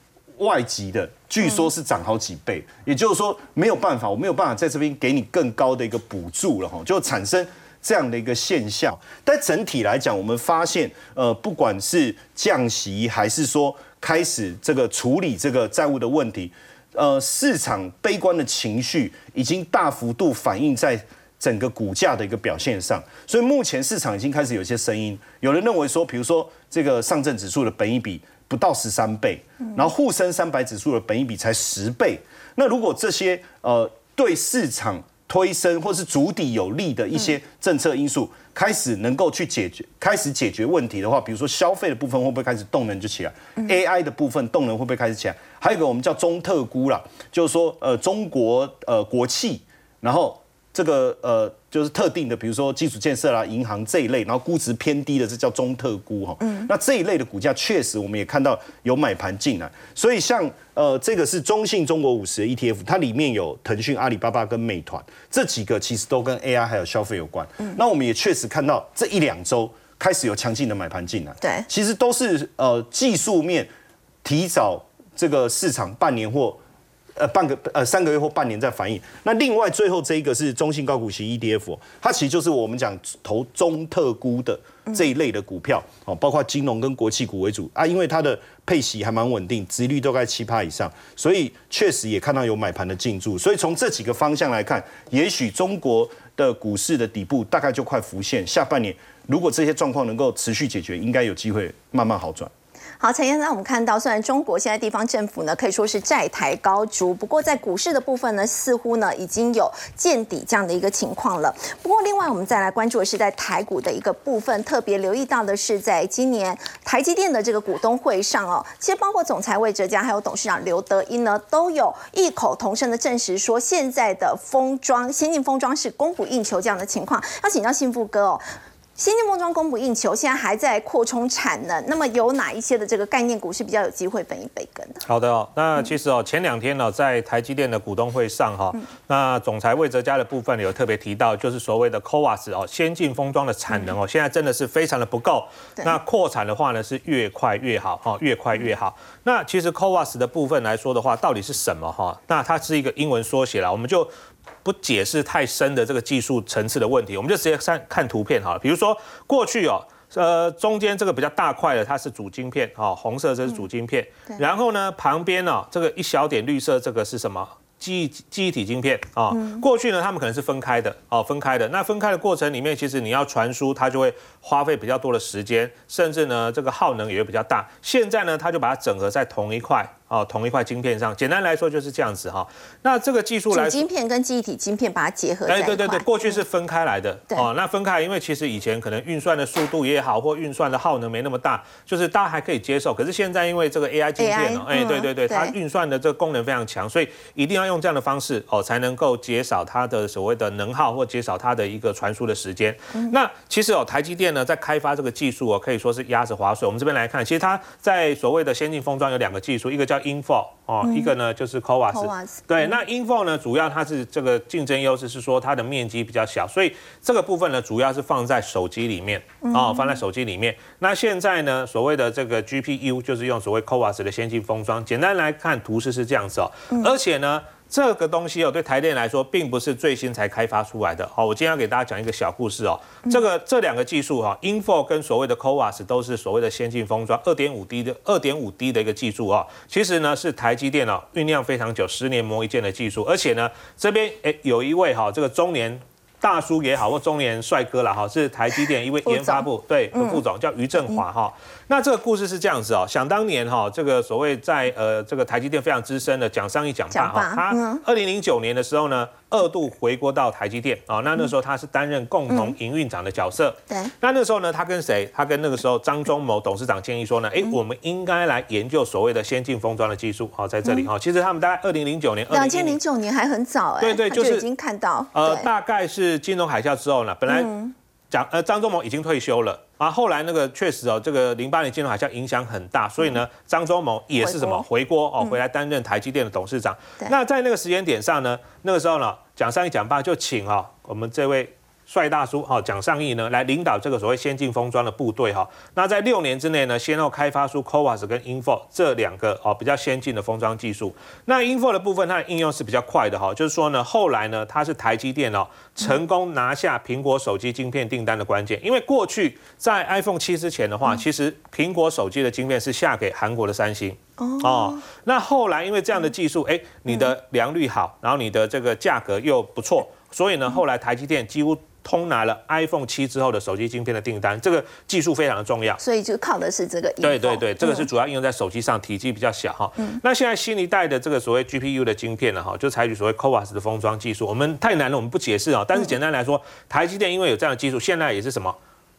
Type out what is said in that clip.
外籍的，据说是涨好几倍，也就是说没有办法，我没有办法在这边给你更高的一个补助了哈，就产生。这样的一个现象，但整体来讲，我们发现，呃，不管是降息还是说开始这个处理这个债务的问题，呃，市场悲观的情绪已经大幅度反映在整个股价的一个表现上。所以目前市场已经开始有些声音，有人认为说，比如说这个上证指数的本益比不到十三倍，然后沪深三百指数的本益比才十倍。那如果这些呃对市场推升或是主底有利的一些政策因素开始能够去解决，开始解决问题的话，比如说消费的部分会不会开始动能就起来？AI 的部分动能会不会开始起来？还有一个我们叫中特估啦，就是说呃中国呃国企，然后。这个呃，就是特定的，比如说基础建设啦、银行这一类，然后估值偏低的，这叫中特估哈。嗯。那这一类的股价确实，我们也看到有买盘进来，所以像呃，这个是中信中国五十的 ETF，它里面有腾讯、阿里巴巴跟美团这几个，其实都跟 AI 还有消费有关。嗯。那我们也确实看到这一两周开始有强劲的买盘进来。对。其实都是呃技术面提早这个市场半年或。呃，半个呃三个月或半年再反应。那另外最后这一个是中信高股息 ETF，它其实就是我们讲投中特估的这一类的股票哦，包括金融跟国企股为主啊，因为它的配息还蛮稳定，殖率都在七趴以上，所以确实也看到有买盘的进驻。所以从这几个方向来看，也许中国的股市的底部大概就快浮现，下半年如果这些状况能够持续解决，应该有机会慢慢好转。好，陈燕，那我们看到，虽然中国现在地方政府呢可以说是债台高筑，不过在股市的部分呢，似乎呢已经有见底这样的一个情况了。不过，另外我们再来关注的是在台股的一个部分，特别留意到的是，在今年台积电的这个股东会上哦，其实包括总裁魏哲嘉还有董事长刘德英呢，都有异口同声的证实说，现在的封装先进封装是供不应求这样的情况。要请教幸福哥哦。先进封装供不应求，现在还在扩充产能。那么有哪一些的这个概念股是比较有机会分一杯羹的？好的哦，那其实哦，前两天呢，在台积电的股东会上哈，那总裁魏哲嘉的部分有特别提到，就是所谓的 CoWAS 哦，先进封装的产能哦，现在真的是非常的不够。那扩产的话呢，是越快越好哈，越快越好。那其实 CoWAS 的部分来说的话，到底是什么哈？那它是一个英文缩写啦，我们就。不解释太深的这个技术层次的问题，我们就直接看看图片好了。比如说过去哦，呃，中间这个比较大块的它是主晶片哦，红色这是主晶片，然后呢旁边呢这个一小点绿色这个是什么？记忆记忆体晶片啊。过去呢他们可能是分开的哦，分开的。那分开的过程里面，其实你要传输它就会花费比较多的时间，甚至呢这个耗能也会比较大。现在呢它就把它整合在同一块。哦，同一块晶片上，简单来说就是这样子哈。那这个技术来，晶片跟记忆体晶片把它结合。哎，对对对，过去是分开来的。哦，那分开，因为其实以前可能运算的速度也好，或运算的耗能没那么大，就是大家还可以接受。可是现在因为这个 AI 晶片哦，哎，对对对，它运算的这个功能非常强，所以一定要用这样的方式哦，才能够减少它的所谓的能耗或减少它的一个传输的时间。那其实哦，台积电呢在开发这个技术哦，可以说是压着划水。我们这边来看，其实它在所谓的先进封装有两个技术，一个叫 Info。哦，一个呢就是 CoWAS，对，那 Info 呢主要它是这个竞争优势是说它的面积比较小，所以这个部分呢主要是放在手机里面，哦，放在手机里面。那现在呢所谓的这个 GPU 就是用所谓 CoWAS 的先进封装，简单来看图示是这样子哦，而且呢。这个东西哦，对台电来说，并不是最新才开发出来的。好，我今天要给大家讲一个小故事哦。这个这两个技术哈，Info 跟所谓的 CoWAS 都是所谓的先进封装，二点五 D 的二点五 D 的一个技术哦。其实呢，是台积电脑酝酿非常久，十年磨一剑的技术。而且呢，这边诶有一位哈，这个中年。大叔也好，或中年帅哥了哈，是台积电一位研发部对副总，叫于振华哈。那这个故事是这样子哦，想当年哈，这个所谓在呃这个台积电非常资深的蒋尚义蒋爸哈，他二零零九年的时候呢。二度回国到台积电啊，那那时候他是担任共同营运长的角色。对，那那时候呢，他跟谁？他跟那个时候张忠谋董事长建议说呢，哎，我们应该来研究所谓的先进封装的技术。好，在这里哈，其实他们大概二零零九年，两千零九年还很早哎，对对，就是已经看到。呃，大概是金融海啸之后呢，本来。蒋呃张忠谋已经退休了啊，后来那个确实哦，这个零八年金融海啸影响很大，所以呢，张忠谋也是什么回锅哦，回来担任台积电的董事长。那在那个时间点上呢，那个时候呢，蒋尚义讲八就请啊我们这位。帅大叔哈，蒋尚义呢来领导这个所谓先进封装的部队哈。那在六年之内呢，先后开发出 CoWAS 跟 Info 这两个哦比较先进的封装技术。那 Info 的部分它的应用是比较快的哈，就是说呢，后来呢它是台积电哦成功拿下苹果手机晶片订单的关键。因为过去在 iPhone 七之前的话，其实苹果手机的晶片是下给韩国的三星哦。那后来因为这样的技术，哎，你的良率好，然后你的这个价格又不错，所以呢，后来台积电几乎。通拿了 iPhone 七之后的手机晶片的订单，这个技术非常的重要，所以就靠的是这个。对对对，这个是主要应用在手机上，体积比较小哈。那现在新一代的这个所谓 GPU 的晶片呢，哈，就采取所谓 CoWAS 的封装技术。我们太难了，我们不解释啊。但是简单来说，台积电因为有这样的技术，现在也是什么